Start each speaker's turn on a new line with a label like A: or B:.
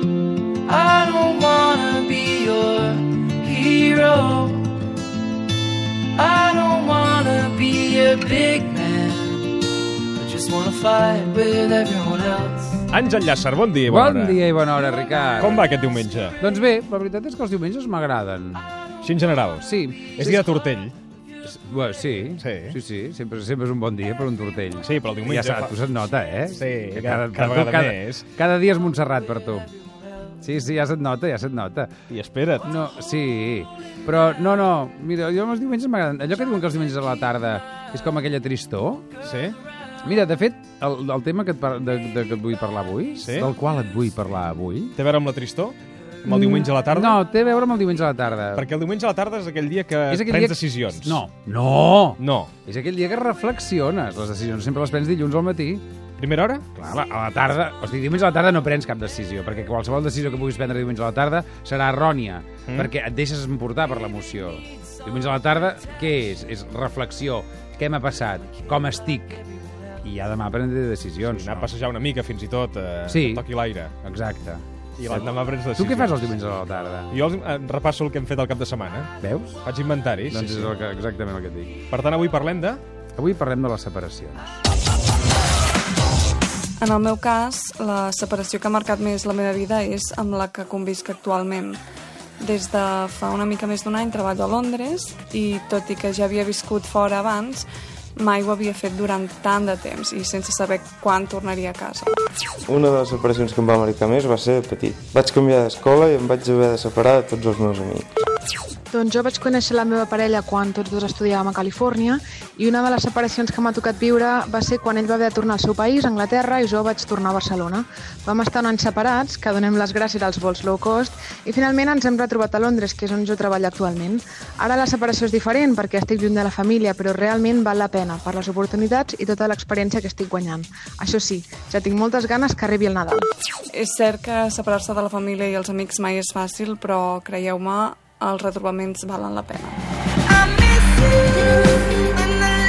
A: a big man. I just wanna fight with everyone else.
B: Àngel Llàcer, bon dia i bona
C: Bon
B: hora.
C: dia i bona hora, Ricard.
B: Com va aquest diumenge?
C: Doncs bé, la veritat és que els diumenges m'agraden.
B: Així en general.
C: Sí.
B: És dia de tortell.
C: Bueno, sí, sí,
B: Sí.
C: sí, sí. Sempre, sempre és un bon dia per un tortell.
B: Sí, però el diumenge
C: Ja saps,
B: fa-
C: tu se't nota, eh?
B: Sí,
C: Que
B: cada- cada
C: per tu
B: vegada
C: cada,
B: més.
C: Cada dia és Montserrat per tu. Sí, sí, ja se't nota, ja se't nota.
B: I espera't.
C: No, sí, però no, no, mira, jo els diumenges m'agraden. Allò que diuen que els diumenges a la tarda és com aquella tristor,
B: Sí?
C: Mira, de fet, el, el tema que et, par- de, de, que et vull parlar avui,
B: Sí?
C: del qual et vull parlar avui...
B: Té a veure amb la tristor? Amb el diumenge a la tarda?
C: Mm, No, té a veure amb el diumenge a la tarda.
B: Perquè el diumenge a la tarda és aquell dia que
C: És aquell
B: Eh, prens
C: dia que-
B: decisions.
C: No, no!
B: No.
C: És aquell dia que reflexiones. Les decisions sempre les prens dilluns al matí.
B: Primera hora?
C: Clar, a la, a la tarda... O sigui, diumenge a la tarda no prens cap decisió, perquè qualsevol decisió que puguis prendre diumenge a la tarda serà errònia, mm. perquè et deixes emportar per l'emoció. Diumenge a la tarda, què és? És reflexió. Què m'ha passat? Com estic? I ja demà prendre decisions.
B: Anar a
C: Doncs no?
B: passejar una mica, fins i tot, eh,
C: Sí.
B: que toqui l'aire.
C: Exacte.
B: I l'endemà prens decisions.
C: Tu què fas els diumenges a la tarda?
B: Jo els, eh, repasso el que hem fet el cap de setmana.
C: Veus?
B: Faig inventaris.
C: Doncs és
B: sí,
C: el que, exactament el que et dic.
B: sí. Per tant, avui parlem de...
C: Avui parlem de les separacions.
D: En el meu cas, la separació que ha marcat més la meva vida és amb la que convisc actualment. Des de fa una mica més d'un any treballo a Londres i, tot i que ja havia viscut fora abans, mai ho havia fet durant tant de temps i sense saber quan tornaria a casa.
E: Una de les operacions que em va marcar més va ser petit. Vaig canviar d'escola i em vaig haver de separar de tots els meus amics.
F: Doncs jo vaig conèixer la meva parella quan tots dos estudiàvem a Califòrnia i una de les separacions que m'ha tocat viure va ser quan ell va haver de tornar al seu país, a Anglaterra, i jo vaig tornar a Barcelona. Vam estar un any separats, que donem les gràcies als vols low cost, i finalment ens hem retrobat a Londres, que és on jo treballo actualment. Ara la separació és diferent perquè estic lluny de la família, però realment val la pena per les oportunitats i tota l'experiència que estic guanyant. Això sí, ja tinc moltes ganes que arribi el Nadal.
D: És cert que separar-se de la família i els amics mai és fàcil, però creieu-me, els retrobaments valen la pena.